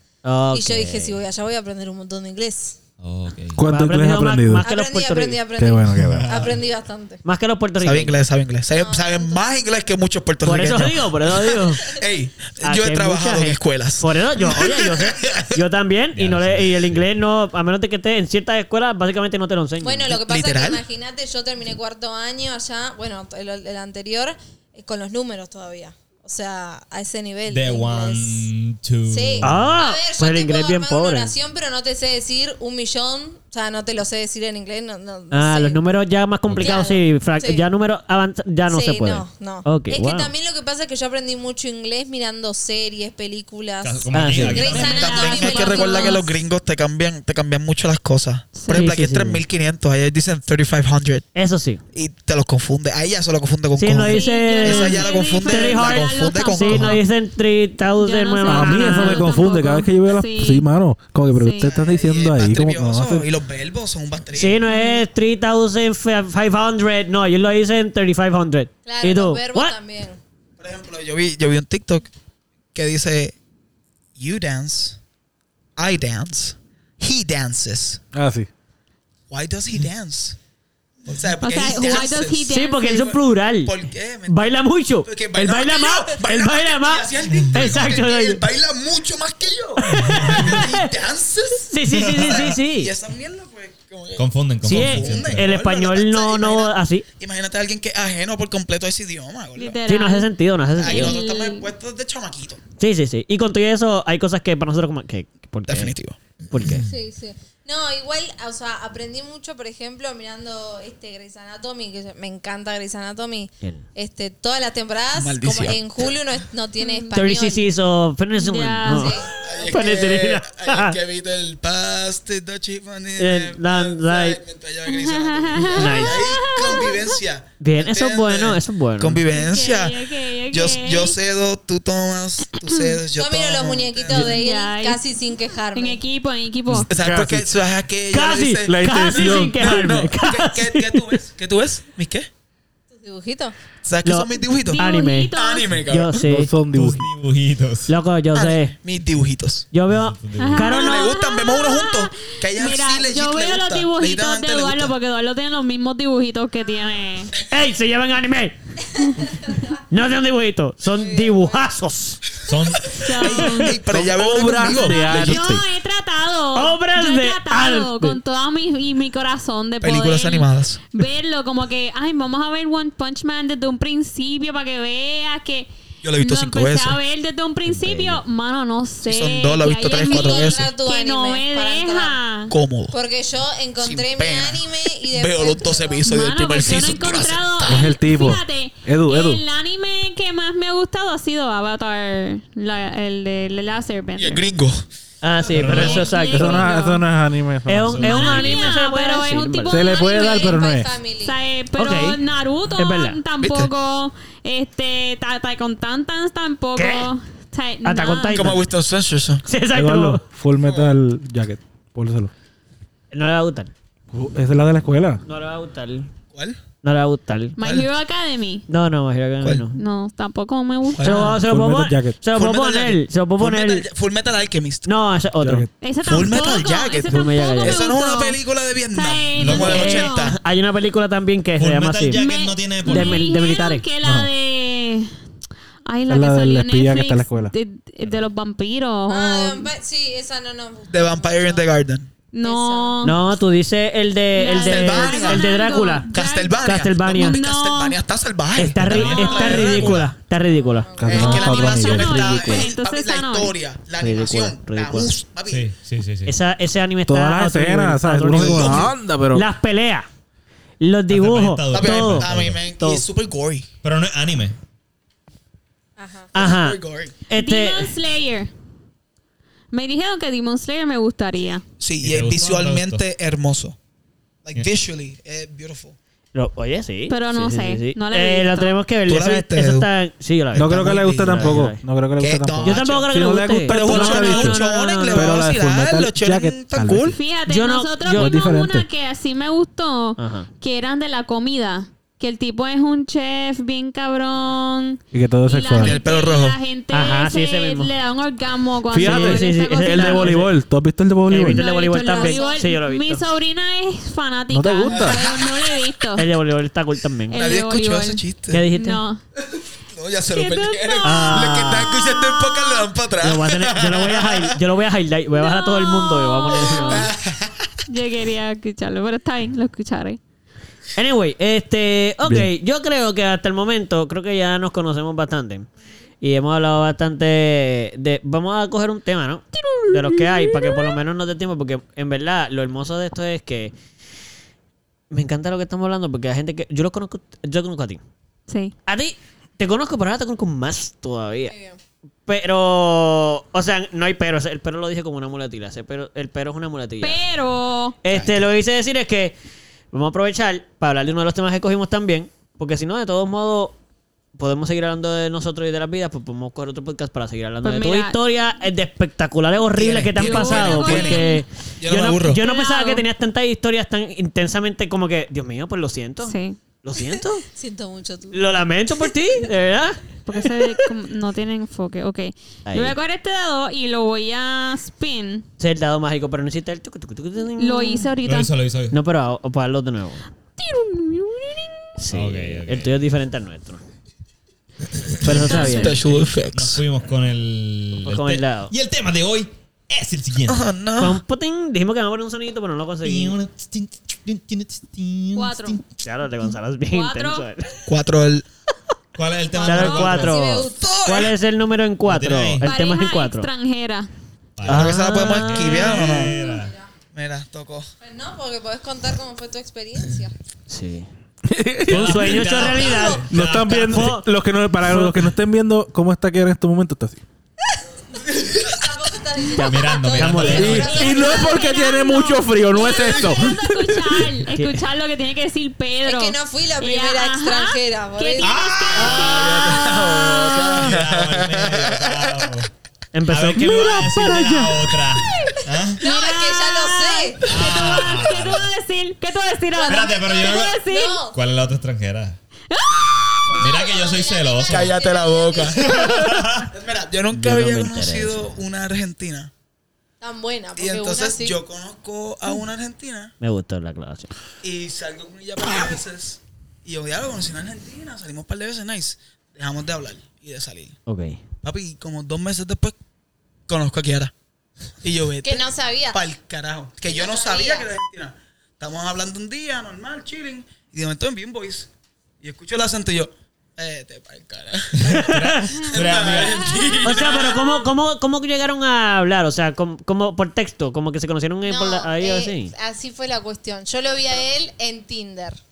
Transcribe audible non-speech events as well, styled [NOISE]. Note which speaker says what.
Speaker 1: Y yo
Speaker 2: Ok.
Speaker 1: dije, si voy allá voy a aprender un montón de inglés.
Speaker 3: Okay.
Speaker 4: ¿Cuánto
Speaker 2: Aprendido
Speaker 4: inglés has
Speaker 2: más-
Speaker 4: aprendido?
Speaker 2: más- que los
Speaker 1: Aprendí, aprendí,
Speaker 2: puertorriqueños.
Speaker 1: aprendí.
Speaker 4: Qué bueno, qué bueno.
Speaker 1: Aprendí bastante.
Speaker 2: Más que los
Speaker 5: Sabe
Speaker 2: puertorriqueños.
Speaker 5: inglés, sabe inglés. Sabe, sabe más inglés que muchos
Speaker 2: Por eso
Speaker 5: puertorriqueños.
Speaker 2: digo, por eso digo.
Speaker 5: [LAUGHS] Ey,
Speaker 2: Aquí
Speaker 5: yo
Speaker 2: hay
Speaker 5: he
Speaker 2: mucha
Speaker 5: trabajado en
Speaker 2: gente.
Speaker 5: escuelas.
Speaker 2: Por eso yo, oye, yo sé. Yo también. y,
Speaker 3: Ya,
Speaker 2: no le,
Speaker 3: sí,
Speaker 2: y el
Speaker 3: sí.
Speaker 2: inglés no, a menos de que esté en ciertas escuelas, básicamente no te lo enseñan.
Speaker 1: Bueno, lo que pasa es
Speaker 5: ¿Literal?
Speaker 1: que imagínate, yo terminé cuarto año allá, bueno, el, el anterior, eh, con los números todavía. O sea, a ese nivel.
Speaker 3: The
Speaker 1: de inglés.
Speaker 3: one, two.
Speaker 1: Sí.
Speaker 2: Ah,
Speaker 1: a ver, yo
Speaker 2: pues el
Speaker 1: te
Speaker 2: inglés
Speaker 1: puedo
Speaker 2: bien
Speaker 1: armar una
Speaker 2: pobre.
Speaker 1: oración, pero no te sé decir un millón, o sea, no te lo sé decir en inglés. No, no,
Speaker 2: Ah,
Speaker 1: sé.
Speaker 2: los números ya más complicados,
Speaker 1: Claro,
Speaker 2: sí, frac-
Speaker 1: sí.
Speaker 2: Ya números avanzados, ya no
Speaker 1: Sí,
Speaker 2: se puede.
Speaker 1: No, no.
Speaker 2: Ok,
Speaker 1: es
Speaker 2: wow.
Speaker 1: que también lo que pasa es que yo aprendí mucho inglés mirando series, películas.
Speaker 3: Como
Speaker 2: Ah,
Speaker 3: aquí,
Speaker 2: sí.
Speaker 3: aquí
Speaker 1: Grey's
Speaker 3: también.
Speaker 1: Anatomy,
Speaker 5: También hay que
Speaker 1: Velasco.
Speaker 5: recordar que los gringos te cambian, te cambian mucho las cosas.
Speaker 2: Sí,
Speaker 5: Por ejemplo, aquí
Speaker 2: sí,
Speaker 5: es
Speaker 2: sí.
Speaker 5: 3500, allá dicen 3500
Speaker 2: Eso sí.
Speaker 5: y te los confunde. Ahí ya se lo confunde con
Speaker 2: Sí,
Speaker 5: cojones.
Speaker 2: no dice.
Speaker 5: Esa ya la confunde,
Speaker 2: Three
Speaker 5: la
Speaker 2: hundred.
Speaker 5: confunde con
Speaker 2: Sí, no
Speaker 5: cojones.
Speaker 2: dicen 3000.
Speaker 6: Yo no sé.
Speaker 2: bueno,
Speaker 4: A mí eso me
Speaker 6: Yo
Speaker 4: confunde. Cada
Speaker 6: tampoco.
Speaker 4: vez que yo veo las.
Speaker 6: Sí.
Speaker 4: Sí, mano. Como que, pero
Speaker 6: Sí.
Speaker 4: ustedes están
Speaker 5: Y es
Speaker 4: diciendo ahí.
Speaker 5: más
Speaker 4: Como,
Speaker 5: trivioso,
Speaker 4: no,
Speaker 5: Y los verbos son un bastriz.
Speaker 2: Sí, no es 3500. No, ellos lo dicen 3500.
Speaker 1: Claro,
Speaker 2: ¿Y tú?
Speaker 1: los verbos
Speaker 2: What?
Speaker 1: también.
Speaker 5: Por ejemplo, yo vi, yo vi un TikTok que dice You dance, I dance, he dances.
Speaker 4: ah, sí.
Speaker 5: Why does he dance? O sea,
Speaker 6: O
Speaker 5: ¿por qué
Speaker 6: sea,
Speaker 5: he
Speaker 6: why
Speaker 5: dances?
Speaker 6: does he
Speaker 2: Sí, porque
Speaker 6: dance?
Speaker 2: eso es plural.
Speaker 5: ¿Por qué? ¿Me
Speaker 2: Baila mucho.
Speaker 5: Porque
Speaker 2: Él baila más. Él baila más. Exacto.
Speaker 5: Él baila mucho más
Speaker 2: [LAUGHS]
Speaker 5: que yo. ¿Y dances?
Speaker 2: Sí, sí, sí, sí, sí, sí.
Speaker 5: Y esa mierda, pues, como que-
Speaker 3: Confunden,
Speaker 2: Sí,
Speaker 3: confunden.
Speaker 2: eh,
Speaker 3: siempre.
Speaker 2: el español no, no,
Speaker 5: Imagina-
Speaker 2: así.
Speaker 5: Imagínate a alguien que es ajeno por completo a ese idioma. gordo.
Speaker 6: Literal.
Speaker 2: Sí, no hace sentido, no hace
Speaker 5: Aquí
Speaker 2: sentido.
Speaker 5: nosotros estamos expuestos de chamaquito.
Speaker 2: Sí, sí, sí. Y con todo eso, hay cosas que para nosotros como... que ¿Por qué?
Speaker 5: Definitivo.
Speaker 2: ¿Por qué?
Speaker 1: Sí, sí. No, igual, o sea, aprendí mucho, por ejemplo, mirando este Grey's Anatomy, que me encanta Grey's Anatomy.
Speaker 2: Bien.
Speaker 1: Este, todas las temporadas,
Speaker 5: Maldición.
Speaker 1: como en julio no, es- no tiene español.
Speaker 2: 30 CCs o Venezuelan.
Speaker 6: Ya.
Speaker 2: No.
Speaker 1: Sí.
Speaker 5: Ay, es que-
Speaker 2: Venezuelan.
Speaker 5: ay, es que evita el paste, the chip and the-
Speaker 2: El- Eh, dan- like.
Speaker 5: mientras lleva Grey's Anatomy. Ahí
Speaker 2: Nice.
Speaker 5: convivencia.
Speaker 2: Bien, eso es
Speaker 5: ¿entiendes?
Speaker 2: bueno, eso es bueno.
Speaker 5: Convivencia.
Speaker 6: Ok, ok, ok.
Speaker 5: Yo, yo cedo, tú tomas, tú cedes, yo
Speaker 1: Yo miro
Speaker 5: tomo,
Speaker 1: los muñequitos
Speaker 5: ¿entiendes?
Speaker 1: de él
Speaker 6: Ay.
Speaker 1: casi sin quejarme.
Speaker 6: En equipo, en equipo.
Speaker 5: ¿Sabes por qué? ¿Sabes qué? Ella
Speaker 2: Casi,
Speaker 5: dice-
Speaker 4: La
Speaker 2: casi
Speaker 4: intención.
Speaker 2: sin quejarme.
Speaker 5: No, no, ¿qué-
Speaker 2: casi.
Speaker 5: qué, qué tú ves? ¿Qué tú ves? ¿Mis qué?
Speaker 1: ¿Tus dibujitos?
Speaker 5: ¿Sabes qué
Speaker 2: Lo-
Speaker 5: son mis dibujitos?
Speaker 2: Ah, Anime.
Speaker 6: Dibujitos.
Speaker 5: Anime,
Speaker 2: Yo
Speaker 5: cabrón.
Speaker 4: No
Speaker 2: sí.
Speaker 3: Tus
Speaker 4: son dibujitos.
Speaker 3: dibujitos.
Speaker 2: Loco, yo sé.
Speaker 5: Mis dibujitos.
Speaker 2: Yo veo... Caro
Speaker 5: No,
Speaker 2: no...
Speaker 5: le gustan, vemos uno juntos. Que a ella
Speaker 6: Mira,
Speaker 5: sí legit le
Speaker 6: yo veo
Speaker 5: gusta.
Speaker 6: los dibujitos
Speaker 5: Legítimamente
Speaker 6: de
Speaker 5: le
Speaker 6: Eduardo
Speaker 5: gusta.
Speaker 6: porque Eduardo tiene los mismos dibujitos que tiene.
Speaker 2: ¡Ey! ¡Se llevan anime! No son dibujitos, son dibujazos.
Speaker 3: Son
Speaker 6: Son-
Speaker 5: Ey, [LAUGHS] pero ella ve uno
Speaker 4: obras
Speaker 5: conmigo.
Speaker 4: de arte.
Speaker 6: Yo he tratado.
Speaker 2: Obras
Speaker 6: yo he
Speaker 2: de
Speaker 6: tratado
Speaker 2: arte.
Speaker 6: Con todo mi, y mi corazón de
Speaker 5: Películas
Speaker 6: poder
Speaker 5: animadas.
Speaker 6: Verlo como que, ay, vamos a ver One Punch Man desde un principio para que veas que.
Speaker 5: Yo lo he visto
Speaker 6: lo
Speaker 5: cinco
Speaker 6: empecé
Speaker 5: veces.
Speaker 6: a ver desde un principio. Mano, no sé.
Speaker 5: son dos, lo he
Speaker 6: que
Speaker 5: visto
Speaker 6: hay
Speaker 5: tres,
Speaker 6: en
Speaker 5: cuatro
Speaker 6: mí
Speaker 5: veces.
Speaker 1: Tu
Speaker 6: Que no
Speaker 1: anime
Speaker 6: me
Speaker 1: para
Speaker 6: deja.
Speaker 1: entrar.
Speaker 5: Cómodo.
Speaker 1: Porque yo encontré
Speaker 5: Sin
Speaker 1: mi
Speaker 5: pena.
Speaker 1: anime y después...
Speaker 5: Veo los 12 episodios del
Speaker 6: Mano,
Speaker 5: primer
Speaker 6: pues yo no he
Speaker 5: season. tú lo haces.
Speaker 6: encontrado.
Speaker 4: Es el tipo.
Speaker 6: Fíjate,
Speaker 4: Edu, Edu.
Speaker 6: El anime que más me ha gustado ha sido Avatar, la- el de The Last Airbender.
Speaker 5: Y el gringo.
Speaker 2: Ah, sí, pero eso exacto.
Speaker 4: Eso no, es- eso no es anime. eso
Speaker 2: Es
Speaker 4: no
Speaker 2: un, es un
Speaker 6: Madre
Speaker 2: anime,
Speaker 6: mía,
Speaker 2: se le puede
Speaker 6: pero es
Speaker 2: decir,
Speaker 6: un tipo-
Speaker 4: Se le puede dar, pero no
Speaker 1: Spy
Speaker 4: es.
Speaker 6: O
Speaker 1: Family.
Speaker 6: sea, eh, pero
Speaker 2: Ok.
Speaker 6: Naruto
Speaker 2: Es verdad.
Speaker 6: tampoco, este, Ta- Attack on Titan tampoco.
Speaker 2: ¿Qué?
Speaker 6: O sea,
Speaker 2: Attack on
Speaker 6: nada.
Speaker 2: Ah, Titan. [LAUGHS]
Speaker 5: Como Winston Sanderson.
Speaker 2: Sí,
Speaker 4: Eduardo,
Speaker 2: exacto.
Speaker 4: Full Metal Jacket. Pónselo.
Speaker 2: No le va a gustar.
Speaker 4: Uh, Esa es la de la escuela.
Speaker 2: No le va a gustar. No
Speaker 5: ¿Cuál?
Speaker 2: le va a gustar.
Speaker 6: My Hero Academy.
Speaker 2: No, no, imagino que
Speaker 5: ¿Cuál?
Speaker 2: no.
Speaker 6: No, tampoco me gusta.
Speaker 2: Se lo, se lo
Speaker 4: Full
Speaker 2: puedo
Speaker 4: Metal
Speaker 2: poner-
Speaker 4: Jacket.
Speaker 2: se lo puedo poner. Se lo puedo poner.
Speaker 5: Full Metal Alchemist.
Speaker 2: No, ese es otro.
Speaker 4: Jacket.
Speaker 6: Esa tampoco.
Speaker 5: Full Metal Jacket.
Speaker 6: esa
Speaker 2: Full Metal
Speaker 6: tampoco
Speaker 2: Jacket.
Speaker 6: me
Speaker 5: Esa no es una
Speaker 6: gustó.
Speaker 5: película de Vietnam.
Speaker 6: Sí,
Speaker 5: Como
Speaker 6: no
Speaker 5: de
Speaker 6: sé.
Speaker 5: 80.
Speaker 2: Hay una película también que se
Speaker 3: Full
Speaker 2: llama
Speaker 3: Metal
Speaker 2: así.
Speaker 3: Jacket. que no tiene
Speaker 6: me
Speaker 2: de mil- de militares.
Speaker 6: dijeron que la
Speaker 4: Ajá.
Speaker 6: de... Ay, la
Speaker 4: Es
Speaker 6: que
Speaker 4: la del
Speaker 6: salió en
Speaker 4: espía
Speaker 6: Netflix.
Speaker 4: que está en la escuela.
Speaker 6: De, de los vampiros. Oh.
Speaker 1: Ah, Vampi- sí, esa no nos gusta.
Speaker 5: The Vampire in the Garden.
Speaker 6: no.
Speaker 2: No, tú dices el de, el de,
Speaker 5: Castlevania.
Speaker 2: el de Drácula.
Speaker 5: Castlevania.
Speaker 2: Castlevania.
Speaker 5: No, mami,
Speaker 6: No.
Speaker 5: Castlevania está salvaje.
Speaker 2: Está, ri-
Speaker 5: Castlevania
Speaker 2: está
Speaker 5: de
Speaker 2: ridícula. Está ridícula.
Speaker 5: Drácula. Es que la
Speaker 6: Ah,
Speaker 5: animación
Speaker 6: no,
Speaker 5: está.
Speaker 6: ridícula.
Speaker 5: es-
Speaker 6: Entonces
Speaker 5: papi,
Speaker 6: esa
Speaker 5: la
Speaker 6: no es.
Speaker 5: historia,
Speaker 2: Ridícula,
Speaker 5: la animación, la
Speaker 2: ridícula.
Speaker 5: música, papi.
Speaker 3: Sí, sí, sí. sí.
Speaker 2: Esa, ese anime está.
Speaker 4: Todas
Speaker 2: a
Speaker 4: las
Speaker 2: Ah, otro nivel,
Speaker 4: escenas,
Speaker 2: a
Speaker 4: ¿sabes?
Speaker 2: otro
Speaker 4: Uno
Speaker 2: nivel.
Speaker 4: como,
Speaker 5: nivel.
Speaker 4: anda, pero.
Speaker 2: Las peleas, los dibujos,
Speaker 3: Papi,
Speaker 5: Papi,
Speaker 2: todo.
Speaker 5: a mí me-
Speaker 2: Todo.
Speaker 5: Y es super gory.
Speaker 3: Pero no es anime.
Speaker 2: Ajá.
Speaker 5: Super gory.
Speaker 2: Este,
Speaker 6: Demon Slayer. Me dijeron que Demon Slayer me gustaría.
Speaker 5: Sí,
Speaker 3: ¿Y
Speaker 5: y
Speaker 3: te
Speaker 5: es
Speaker 3: gustó o no te
Speaker 5: visualmente hermoso. Like, visually, es beautiful.
Speaker 2: lo- oye, sí.
Speaker 6: Pero no
Speaker 2: Sí, sí,
Speaker 6: sé,
Speaker 2: sí, sí.
Speaker 6: no la he
Speaker 2: Eh, la
Speaker 6: visto.
Speaker 2: tenemos que ver.
Speaker 5: ¿Tú la
Speaker 2: Esa-
Speaker 5: viste,
Speaker 2: esa
Speaker 5: Edu?
Speaker 2: está- sí, yo la vi.
Speaker 4: No creo que le guste
Speaker 5: Está muy
Speaker 4: tampoco.
Speaker 2: bien.
Speaker 4: No creo que le
Speaker 5: Qué
Speaker 4: guste tampoco.
Speaker 2: Yo tampoco creo que
Speaker 4: Si no
Speaker 2: le
Speaker 4: le
Speaker 2: guste.
Speaker 4: gusta,
Speaker 5: Pero es
Speaker 4: no la
Speaker 5: un
Speaker 2: no,
Speaker 5: shonen,
Speaker 2: no,
Speaker 5: es un
Speaker 2: no, no,
Speaker 5: shonen,
Speaker 2: no,
Speaker 5: le
Speaker 2: no.
Speaker 5: va
Speaker 4: Pero
Speaker 5: a
Speaker 4: la de
Speaker 5: vacilar,
Speaker 4: Fullmetal
Speaker 5: los shonen
Speaker 4: Jacket, tal
Speaker 5: están
Speaker 4: vez.
Speaker 5: cool.
Speaker 6: Fíjate,
Speaker 2: Yo no-
Speaker 6: nosotros
Speaker 2: yo-
Speaker 6: vimos
Speaker 4: diferente.
Speaker 6: una que así me gustó,
Speaker 2: Ajá.
Speaker 6: que eran de la comida. Que el tipo es un chef bien cabrón.
Speaker 4: Y que todo es
Speaker 6: y la
Speaker 4: sexual.
Speaker 5: Y el
Speaker 6: gente-
Speaker 5: pelo rojo.
Speaker 6: La gente
Speaker 2: Ajá, sí,
Speaker 6: se
Speaker 2: ese mismo.
Speaker 6: le da un orgasmo cuando
Speaker 4: Fíjate,
Speaker 6: le
Speaker 2: sí, sí,
Speaker 6: está
Speaker 2: ese es el de
Speaker 6: cocinando.
Speaker 4: voleibol. ¿Tú has visto el de
Speaker 2: He visto
Speaker 4: voleibol?
Speaker 2: el de voleibol
Speaker 6: Yo lo he
Speaker 2: también.
Speaker 6: visto, el de
Speaker 2: Sí, yo lo he
Speaker 6: voleibol.
Speaker 2: visto.
Speaker 6: Mi sobrina es fanática.
Speaker 4: ¿No te gusta?
Speaker 6: pero no lo
Speaker 2: [LAUGHS]
Speaker 6: he visto.
Speaker 2: El de voleibol está cool
Speaker 5: [LAUGHS]
Speaker 2: también.
Speaker 6: El
Speaker 5: Nadie
Speaker 6: de
Speaker 5: escuchó
Speaker 6: voleibol.
Speaker 5: ese
Speaker 2: ¿Qué
Speaker 5: chiste.
Speaker 2: dijiste?
Speaker 6: No.
Speaker 5: No, ya se lo
Speaker 6: ¿Qué te
Speaker 5: perdieron. Los que
Speaker 6: pasa?
Speaker 5: están escuchando en podcast le dan para atrás.
Speaker 2: Yo, voy a
Speaker 5: [LAUGHS]
Speaker 2: tener- yo lo voy a highlight. Yo lo voy a highlight. Voy a bajar a todo el mundo. y voy a poner-
Speaker 6: Yo quería escucharlo, pero está bien, lo escucharé.
Speaker 2: Anyway, este, ok,
Speaker 4: Bien.
Speaker 2: yo creo que hasta el momento, creo que ya nos conocemos bastante. Y hemos hablado bastante de... Vamos a coger un tema, ¿no? De los que hay, para que por lo menos nos dé tiempo, porque en verdad lo hermoso de esto es que... Me encanta lo que estamos hablando, porque hay gente que... Yo los conozco, yo conozco a ti.
Speaker 6: Sí.
Speaker 2: A ti, te conozco, pero ahora te conozco más todavía. Pero, o sea, no hay pero. o sea, El pero lo dije como una mulatilla. ese pero- el pero es una mulatilla.
Speaker 6: Pero.
Speaker 2: Este, lo que quise decir es que vamos a aprovechar para hablar de uno de los temas que cogimos también, porque si no, de todos modos, podemos seguir hablando de nosotros y de las vidas, pues podemos coger otro podcast para seguir hablando
Speaker 6: Pues
Speaker 2: de toda
Speaker 6: mira-
Speaker 2: historia eh, de espectaculares horribles
Speaker 5: Tiene,
Speaker 2: que te han
Speaker 5: tiene,
Speaker 2: pasado.
Speaker 6: tiene,
Speaker 2: Porque
Speaker 5: Yo no me aburro.
Speaker 2: yo no pensaba
Speaker 6: Claro.
Speaker 2: que tenías tantas historias tan intensamente como que, Dios mío, pues lo siento.
Speaker 6: Sí.
Speaker 2: Lo siento.
Speaker 1: Siento mucho tú.
Speaker 2: Lo lamento por ti, de verdad.
Speaker 6: Porque se ve como- no tiene enfoque. Ok.
Speaker 2: Ahí.
Speaker 6: Yo voy a coger este dado y lo voy a spin.
Speaker 2: Ese es el dado mágico, pero no hiciste el... tucu, tucu, tucu, tucu.
Speaker 6: Lo hice ahorita.
Speaker 3: Lo hizo, lo hizo.
Speaker 2: No, pero a- para hazlo de nuevo. Sí,
Speaker 3: Ok, ok.
Speaker 2: el tuyo es diferente al nuestro. Pero no sabía.
Speaker 5: Special
Speaker 3: Nos
Speaker 5: effects.
Speaker 3: fuimos con el.
Speaker 2: Pues con el
Speaker 3: te-
Speaker 2: lado.
Speaker 3: Y el tema de hoy es el siguiente.
Speaker 5: Oh, no.
Speaker 2: Dijimos que vamos a poner un sonidito, pero no lo conseguimos.
Speaker 6: Cuatro.
Speaker 2: Claro, te Gonzalo es bien
Speaker 6: Cuatro.
Speaker 2: intenso. él.
Speaker 5: Cuatro el.
Speaker 3: ¿Cuál es el tema?
Speaker 2: Claro, el
Speaker 3: número cuatro?
Speaker 1: Sí,
Speaker 2: cuatro.
Speaker 1: me gustó.
Speaker 2: ¿Cuál es el número en cuatro?
Speaker 3: Lo tiene ahí.
Speaker 2: El tema es en
Speaker 6: Pareja
Speaker 2: cuatro.
Speaker 6: extranjera.
Speaker 5: Creo que se la podemos
Speaker 2: Ah.
Speaker 5: esquivar o no.
Speaker 3: Era.
Speaker 5: Mira, tocó.
Speaker 1: Pues no, porque podés contar cómo fue tu experiencia.
Speaker 2: Sí. Fue un sueño hecho realidad.
Speaker 4: No están viendo. Los que no, para los que no estén viendo cómo está que en este momento, está así.
Speaker 1: Tampoco estás diciendo.
Speaker 5: Pues
Speaker 3: Está mirando,
Speaker 1: que
Speaker 3: mirando.
Speaker 1: todo-
Speaker 2: Y-
Speaker 4: Y no es porque tiene mucho frío, no es esto.
Speaker 6: Escuchar,
Speaker 2: [LAUGHS]
Speaker 6: escuchar lo que tiene que decir Pedro.
Speaker 1: Es que no fui la
Speaker 6: Ella,
Speaker 1: primera
Speaker 6: ajá.
Speaker 1: extranjera, por
Speaker 6: ¿Qué
Speaker 1: eso.
Speaker 6: tienes
Speaker 3: Ah,
Speaker 6: que
Speaker 3: bravo, bravo, bravo. A
Speaker 2: Empezó.
Speaker 3: ver qué me va a decir de la otra. ¿Ah?
Speaker 1: No, es que ya
Speaker 5: Ah.
Speaker 1: lo sé.
Speaker 6: decir? ¿Qué tú vas a decir? ¿Qué tú vas a decir ahora?
Speaker 3: Espérate, pero yo
Speaker 6: ¿Qué tú
Speaker 3: no-
Speaker 6: vas a decir?
Speaker 1: No.
Speaker 3: ¿Cuál es la otra extranjera? Mira que yo soy celoso.
Speaker 5: Cállate la boca. Mira, yo nunca
Speaker 2: Yo no
Speaker 5: había
Speaker 2: me
Speaker 5: conocido una argentina.
Speaker 1: Tan buena, porque
Speaker 5: Y
Speaker 1: una
Speaker 5: entonces
Speaker 1: sí.
Speaker 5: yo conozco a una argentina
Speaker 2: Me gustó la aclaración.
Speaker 5: y salgo con ella un par de veces. Y yo, diablo, conocí una argentina, salimos un par de veces, nice. Dejamos de hablar y de salir.
Speaker 2: Ok.
Speaker 5: Papi, como dos meses después, conozco a Kiara. Y yo, vete.
Speaker 1: Que no sabía.
Speaker 5: Pa'l carajo. Que yo no
Speaker 1: no
Speaker 5: sabía
Speaker 1: sabía.
Speaker 5: que era argentina. Estamos hablando un día, normal, chilling. Y de momento envío un voice. Y escucho el acento y yo, vete pa'l [LAUGHS] carajo.
Speaker 3: Mira, mira.
Speaker 2: O sea, pero ¿cómo, cómo, cómo llegaron a hablar? O sea, ¿cómo, cómo por texto? ¿Como que se conocieron ahí por la- ahí o
Speaker 1: eh,
Speaker 2: así?
Speaker 1: así fue la cuestión. Yo lo vi a él en Tinder.